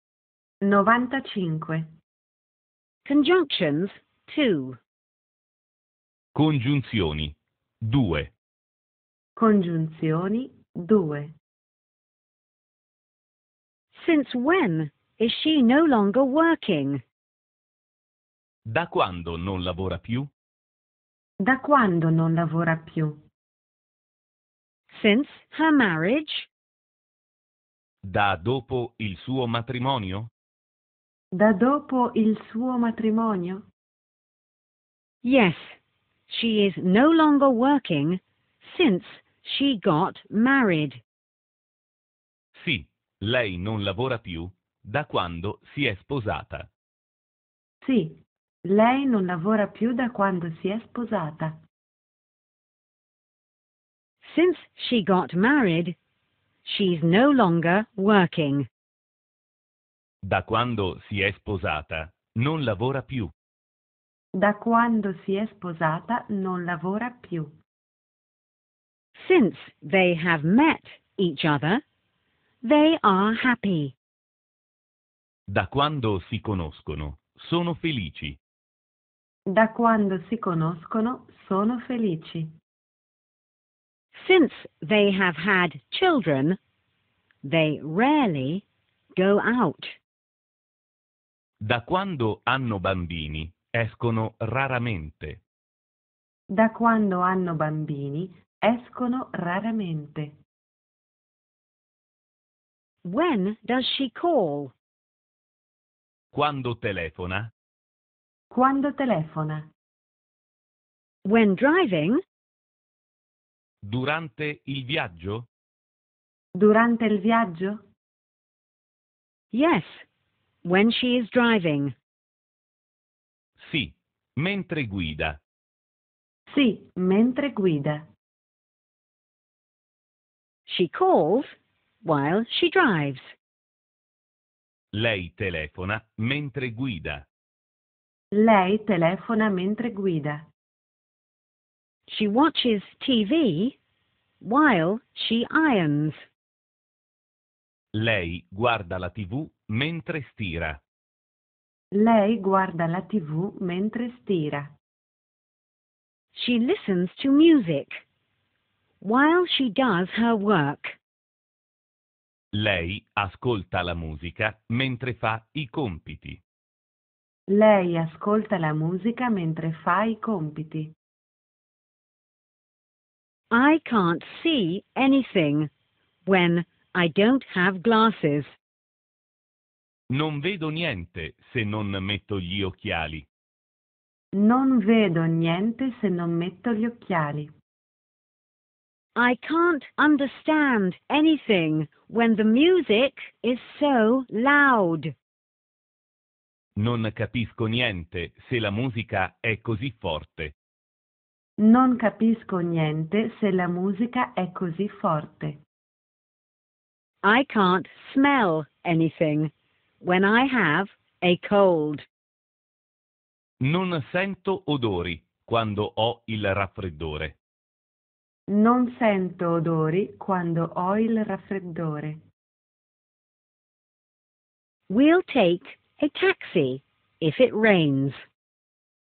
95. Conjunctions 2. Congiunzioni 2. Congiunzioni 2. Since when is she no longer working? Da quando non lavora più? Da quando non lavora più? Since her marriage? Da dopo il suo matrimonio? Da dopo il suo matrimonio? Yes, she is no longer working since she got married. Sì, lei non lavora più da quando si è sposata. Sì, lei non lavora più da quando si è sposata. Since she got married, she's no longer working. Da quando si è sposata non lavora più. Da quando si è sposata non lavora più. Since they have met each other, they are happy. Da quando si conoscono sono felici. Da quando si conoscono sono felici. Since they have had children, they rarely go out. Da quando hanno bambini escono raramente. Da quando hanno bambini escono raramente. When does she call? Quando telefona? Quando telefona? When driving? Durante il viaggio? Durante il viaggio? Yes, when she is driving. Sì, mentre guida. Sì, mentre guida. She calls while she drives. Lei telefona mentre guida. Lei telefona mentre guida. She watches TV while she irons. Lei guarda la TV mentre stira. Lei guarda la TV mentre stira. She listens to music while she does her work. Lei ascolta la musica mentre fa i compiti. Lei ascolta la musica mentre fa i compiti. I can't see anything when I don't have glasses. Non vedo niente se non metto gli occhiali. Non vedo niente se non metto gli occhiali. I can't understand anything when the music is so loud. Non capisco niente se la musica è così forte. Non capisco niente se la musica è così forte. I can't smell anything when I have a cold. Non sento odori quando ho il raffreddore. Non sento odori quando ho il raffreddore. We'll take a taxi if it rains.